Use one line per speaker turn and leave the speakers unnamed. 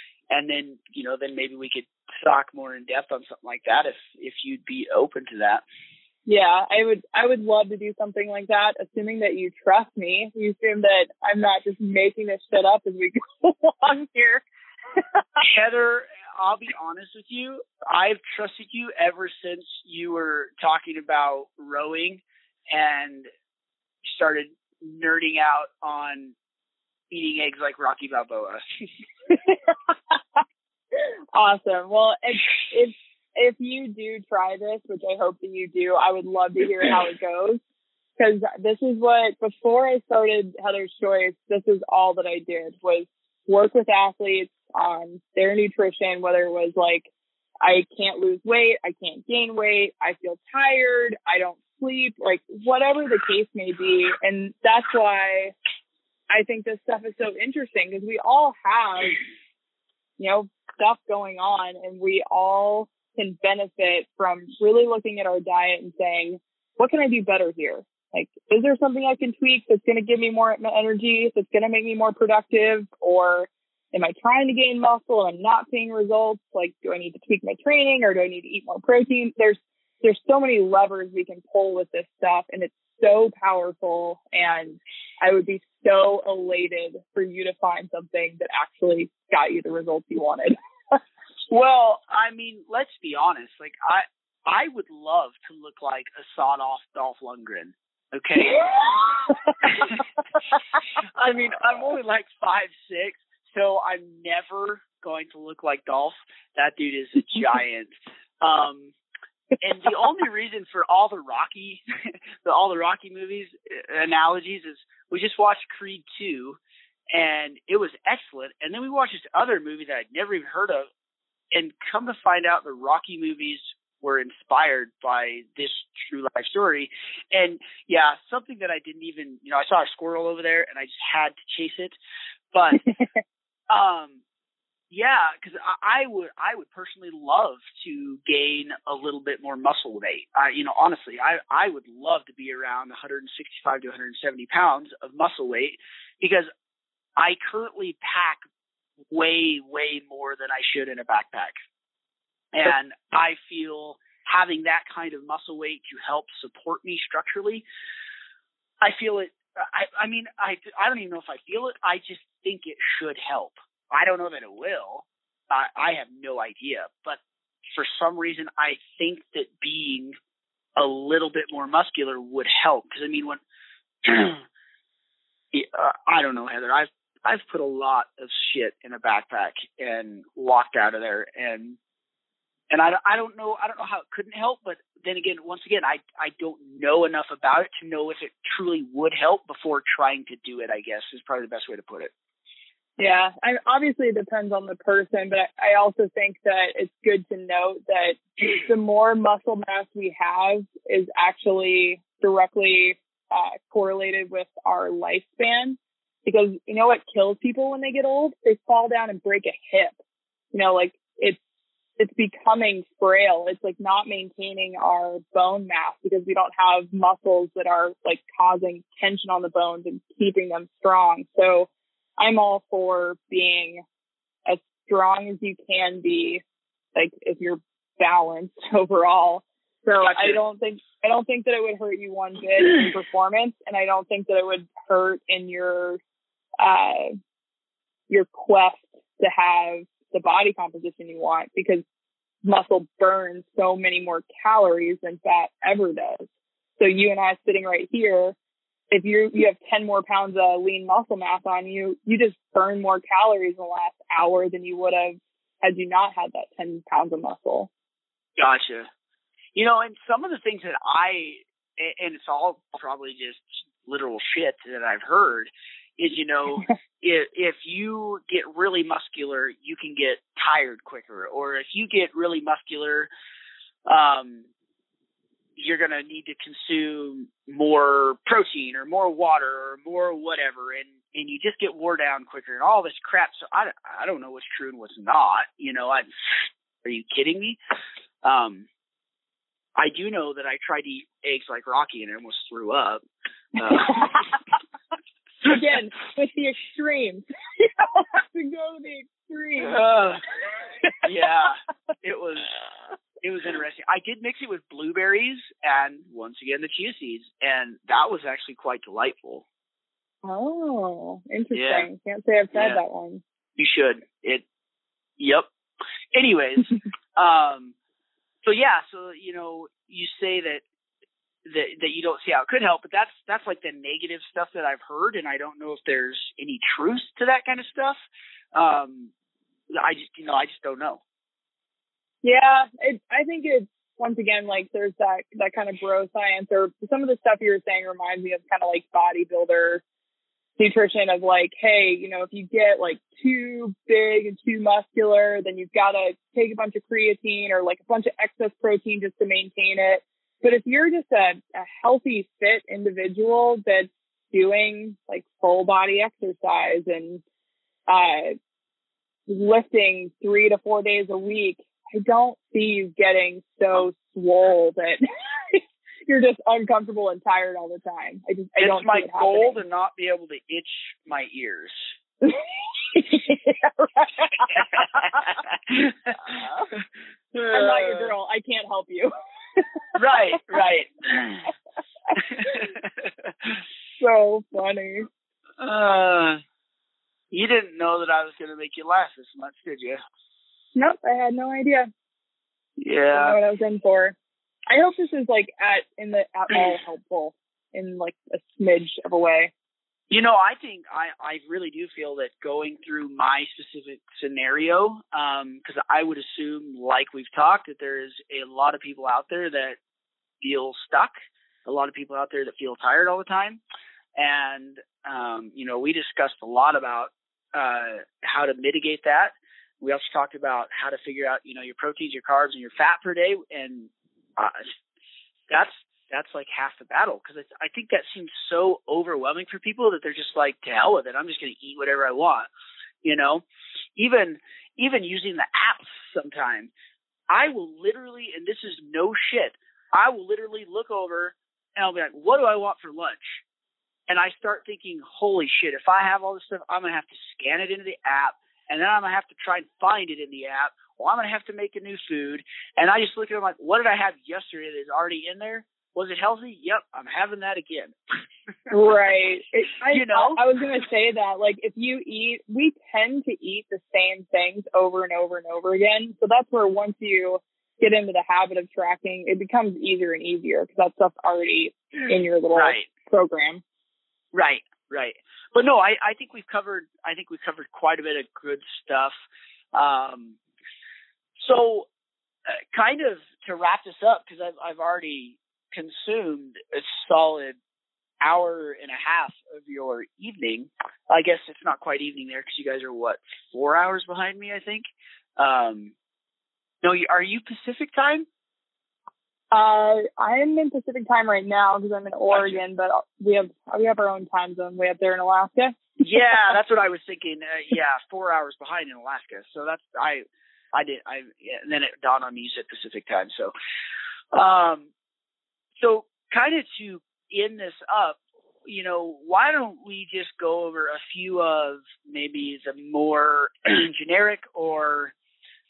and then you know then maybe we could talk more in depth on something like that if if you'd be open to that.
yeah, I would I would love to do something like that, assuming that you trust me. You assume that I'm not just making this shit up as we go along here.
Heather, I'll be honest with you. I've trusted you ever since you were talking about rowing and started nerding out on eating eggs like Rocky Balboa.
awesome. Well, if, if if you do try this, which I hope that you do, I would love to hear how it goes. Because this is what before I started Heather's Choice, this is all that I did was work with athletes on their nutrition, whether it was like I can't lose weight, I can't gain weight, I feel tired, I don't sleep, like whatever the case may be. And that's why I think this stuff is so interesting because we all have, you know, stuff going on and we all can benefit from really looking at our diet and saying, what can I do better here? Like, is there something I can tweak that's going to give me more energy, that's going to make me more productive? Or am I trying to gain muscle and I'm not seeing results? Like, do I need to tweak my training or do I need to eat more protein? There's, there's so many levers we can pull with this stuff and it's so powerful. And I would be so elated for you to find something that actually got you the results you wanted.
Well, I mean, let's be honest. Like, I I would love to look like a sawed off Dolph Lundgren. Okay. I mean, I'm only like five six, so I'm never going to look like Dolph. That dude is a giant. um, and the only reason for all the Rocky, the all the Rocky movies uh, analogies is we just watched Creed two, and it was excellent. And then we watched this other movie that I'd never even heard of, and come to find out the Rocky movies were inspired by this true life story. And yeah, something that I didn't even, you know, I saw a squirrel over there and I just had to chase it. But, um, yeah, because I, I would, I would personally love to gain a little bit more muscle weight. I, you know, honestly, I, I would love to be around 165 to 170 pounds of muscle weight because I currently pack way, way more than I should in a backpack. And I feel having that kind of muscle weight to help support me structurally, I feel it. I, I mean, I, I don't even know if I feel it. I just think it should help. I don't know that it will. I, I have no idea. But for some reason, I think that being a little bit more muscular would help. Because I mean, when uh, I don't know, Heather, I've I've put a lot of shit in a backpack and walked out of there, and and I, I don't know I don't know how it couldn't help, but then again, once again, I I don't know enough about it to know if it truly would help before trying to do it. I guess is probably the best way to put it.
Yeah, I, obviously it depends on the person, but I also think that it's good to note that the more muscle mass we have is actually directly uh, correlated with our lifespan. Because you know what kills people when they get old? They fall down and break a hip. You know, like it's it's becoming frail. It's like not maintaining our bone mass because we don't have muscles that are like causing tension on the bones and keeping them strong. So I'm all for being as strong as you can be, like if you're balanced overall. So gotcha. I don't think I don't think that it would hurt you one bit in performance, and I don't think that it would hurt in your uh your quest to have the body composition you want because muscle burns so many more calories than fat ever does. So you and I sitting right here if you you have 10 more pounds of lean muscle mass on you, you just burn more calories in the last hour than you would have had you not had that 10 pounds of muscle.
Gotcha. You know, and some of the things that I, and it's all probably just literal shit that I've heard, is you know, if if you get really muscular, you can get tired quicker, or if you get really muscular, um, you're going to need to consume more protein or more water or more whatever and and you just get wore down quicker and all this crap. So i i don't know what's true and what's not. You know i are you kidding me? Um i do know that i tried to eat eggs like rocky and i almost threw up. Uh,
again with the extremes you have to go the extreme uh,
yeah it was it was interesting. I did mix it with blueberries and once again the chia seeds, and that was actually quite delightful.
Oh, interesting. Yeah. Can't say I've tried yeah. that one.
You should. It. Yep. Anyways, um, so yeah, so you know, you say that that that you don't see how it could help, but that's that's like the negative stuff that I've heard, and I don't know if there's any truth to that kind of stuff. Um, I just you know I just don't know.
Yeah, it, I think it's once again like there's that that kind of bro science or some of the stuff you were saying reminds me of kind of like bodybuilder nutrition of like, hey, you know, if you get like too big and too muscular, then you've got to take a bunch of creatine or like a bunch of excess protein just to maintain it. But if you're just a, a healthy, fit individual that's doing like full body exercise and uh, lifting three to four days a week, I don't see you getting so swole that you're just uncomfortable and tired all the time. I just I
it's
don't.
my
it
goal to not be able to itch my ears.
I'm not your girl. I can't help you.
Right, right.
so funny.
Uh, you didn't know that I was going to make you laugh this much, did you?
Nope, I had no idea.
Yeah.
I know what I was in for. I hope this is like at in the at all helpful in like a smidge of a way.
You know, I think I I really do feel that going through my specific scenario, because um, I would assume, like we've talked, that there's a lot of people out there that feel stuck, a lot of people out there that feel tired all the time, and um, you know, we discussed a lot about uh, how to mitigate that. We also talked about how to figure out, you know, your proteins, your carbs, and your fat per day, and uh, that's that's like half the battle because I think that seems so overwhelming for people that they're just like, to hell with it. I'm just going to eat whatever I want, you know. Even even using the apps sometimes, I will literally, and this is no shit, I will literally look over and I'll be like, what do I want for lunch? And I start thinking, holy shit, if I have all this stuff, I'm gonna have to scan it into the app and then I'm gonna have to try and find it in the app, or I'm gonna have to make a new food. And I just look at it like, what did I have yesterday that's already in there? Was it healthy? Yep, I'm having that again.
right. It, I,
you know,
I, I was gonna say that. Like, if you eat, we tend to eat the same things over and over and over again. So that's where once you get into the habit of tracking, it becomes easier and easier because that stuff's already in your little
right.
program.
Right. Right but no, I, I think we've covered I think we've covered quite a bit of good stuff. Um, so, uh, kind of to wrap this up because I've I've already consumed a solid hour and a half of your evening. I guess it's not quite evening there because you guys are what four hours behind me, I think. Um, no, are you Pacific time?
Uh, I'm in Pacific time right now because I'm in Oregon, but we have we have our own time zone way up there in Alaska.
yeah, that's what I was thinking. Uh, yeah, four hours behind in Alaska. So that's I I did I yeah, and then it dawned on me you said Pacific time. So um so kind of to end this up, you know, why don't we just go over a few of maybe the more generic or